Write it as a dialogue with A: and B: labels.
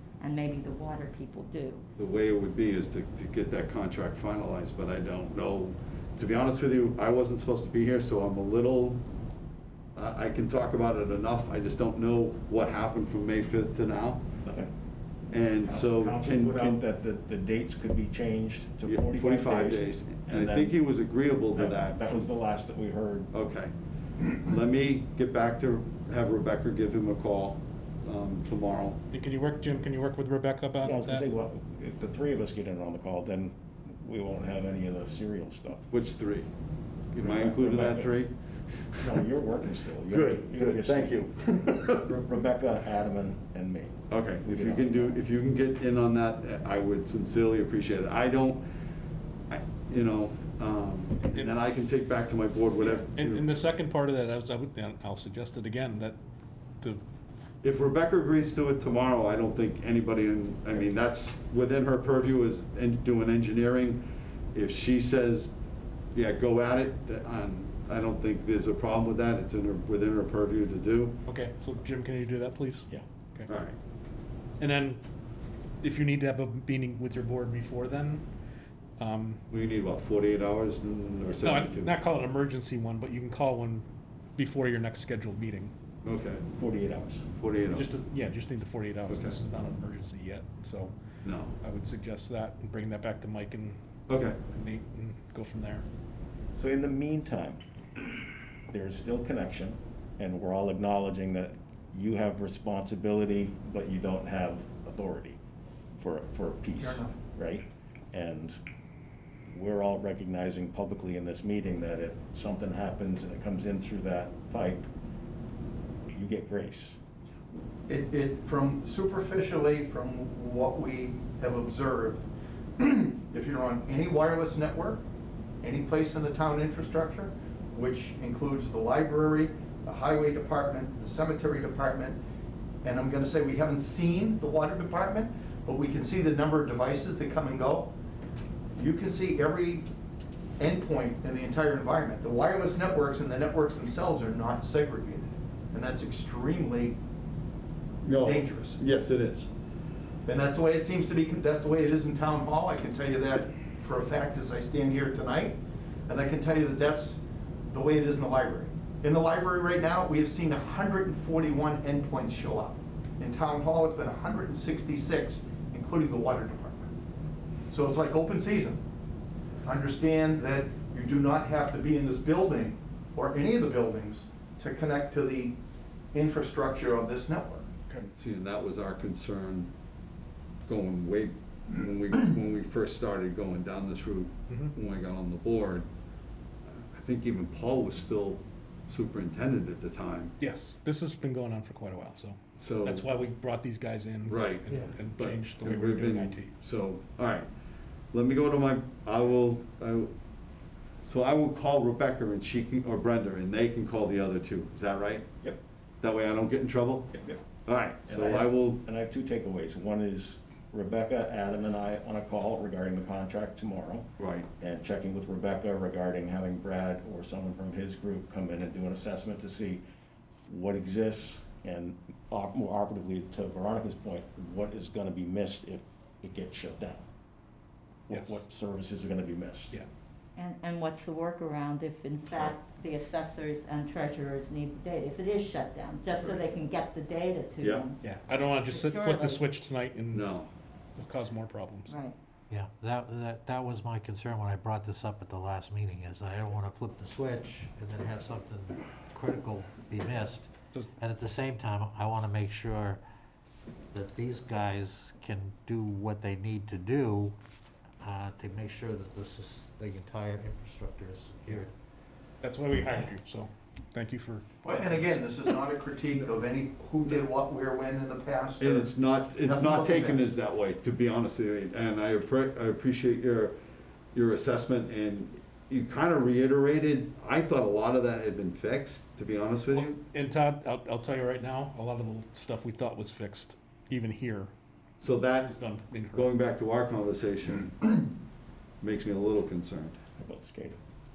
A: and maybe the water people do.
B: The way it would be is to, to get that contract finalized, but I don't know. To be honest with you, I wasn't supposed to be here, so I'm a little, I, I can talk about it enough. I just don't know what happened from May fifth to now. And so
C: Council
B: can,
C: put out
B: can.
C: that the, the dates could be changed to
B: yeah,
C: forty-five days.
B: And I
C: then
B: think he was agreeable to that.
C: That was the last that we heard.
B: Okay. Let me get back to, have Rebecca give him a call, um, tomorrow.
D: Can you work, Jim, can you work with Rebecca
C: Yeah,
D: about
C: I was gonna say,
D: that?
C: well, if the three of us get in on the call, then we won't have any of the serial stuff.
B: Which three? Am I included in that three?
C: No, you're working still. You're-
B: Good,
C: you're
B: good,
C: just-
B: thank you.
C: Re- Rebecca, Adam, and, and me.
B: Okay,
C: We
B: if
C: get
B: you
C: on
B: can
C: the
B: do,
C: call.
B: if you can get in on that, I would sincerely appreciate it. I don't, I, you know, um, and then I can take back to my board whatever.
D: And, and the second part of that, I was, I would, and I'll suggest it again, that the,
B: If Rebecca agrees to it tomorrow, I don't think anybody in, I mean, that's within her purview is en- doing engineering. If she says, yeah, go at it, th- um, I don't think there's a problem with that. It's in her, within her purview to do.
D: okay, so Jim, can you do that, please?
C: Yeah.
D: Okay.
B: All right,
D: And then, if you need to have a meeting with your board before then, um,
B: we need about forty-eight hours mm, or
D: no, I-
B: seventy-two?
D: not call it an emergency one, but you can call one before your next scheduled meeting.
B: Okay,
C: Forty-eight hours.
B: forty-eight hours,
D: Just, a- yeah, just need the forty-eight hours,
B: Okay.
D: this is not an emergency yet, so
B: no,
D: I would suggest that, and bring that back to Mike and
B: okay.
D: Nate, and go from there.
C: So in the meantime, there is still connection, and we're all acknowledging that you have responsibility, but you don't have authority for, for a piece,
E: Fair enough.
C: right? And we're all recognizing publicly in this meeting that if something happens and it comes in through that pipe, you get grace.
E: It, it, from superficially, from what we have observed, if you're on any wireless network, any place in the town infrastructure, which includes the library, the highway department, the cemetery department, and I'm gonna say we haven't seen the water department, but we can see the number of devices that come and go. You can see every endpoint in the entire environment. The wireless networks and the networks themselves are not segregated, and that's extremely
B: No.
E: Dangerous.
B: Yes, it is.
E: And that's the way it seems to be, that's the way it is in town hall, I can tell you that for a fact as I stand here tonight. And I can tell you that that's the way it is in the library. In the library right now, we have seen hundred and forty-one endpoints show up. In town hall, it's been hundred and sixty-six, including the water department. So it's like open season. Understand that you do not have to be in this building or any of the buildings to connect to the infrastructure of this network.
B: See, and that was our concern going way, when we, when we first started going down this route,
D: Mhm.
B: when I got on the board. I think even Paul was still superintendent at the time,
D: Yes, this has been going on for quite a while, so
B: so.
D: that's why we brought these guys in.
B: Right.
D: and- And
B: but-
D: changed the way
B: and
D: we were
B: we've
D: doing
B: been-
D: IT.
B: So, all right, let me go to my, I will, I, will- so I will call Rebecca and she can, or Brenda, and they can call the other two, is that right?
C: Yep,
B: That way I don't get in trouble?
C: yep, yep.
B: All right,
C: And
B: so I will,
C: And I have two takeaways. One is Rebecca, Adam, and I on a call regarding the contract tomorrow.
B: right,
C: and checking with Rebecca regarding having Brad or someone from his group come in and do an assessment to see what exists and op- more operatively to Veronica's point, what is gonna be missed if it gets shut down? What,
D: Yes.
C: what services are gonna be missed?
D: Yeah,
A: And, and what's the workaround if in fact the assessors and treasurers need the data, if it is shut down, just so they can get the data to
B: Yeah.
A: them?
D: yeah, I don't wanna just sit- flip the
A: Securely.
D: switch tonight and
B: no,
D: cause more problems.
A: Right,
F: Yeah, that, that, that was my concern when I brought this up at the last meeting, is I don't wanna flip the switch and then have something critical be missed.
D: Does-
F: And at the same time, I wanna make sure that these guys can do what they need to do, uh, to make sure that this is, the entire infrastructure is secured.
D: That's why we hired you, so thank you for.
E: Well, And again, this is not a critique of any who did what, where, when in the past.
B: And
E: or-
B: it's not, it's
E: Nothing
B: not
E: wrong with
B: taken
E: that.
B: as that way, to be honest with you, and I appre- I appreciate your, your assessment, and you kind of reiterated, I thought a lot of that had been fixed, to be honest with you.
D: And Todd, I'll, I'll tell you right now, a lot of the stuff we thought was fixed, even here,
B: So that,
D: is done incorrectly.
B: going back to our conversation, makes me a little concerned.
C: How About skating.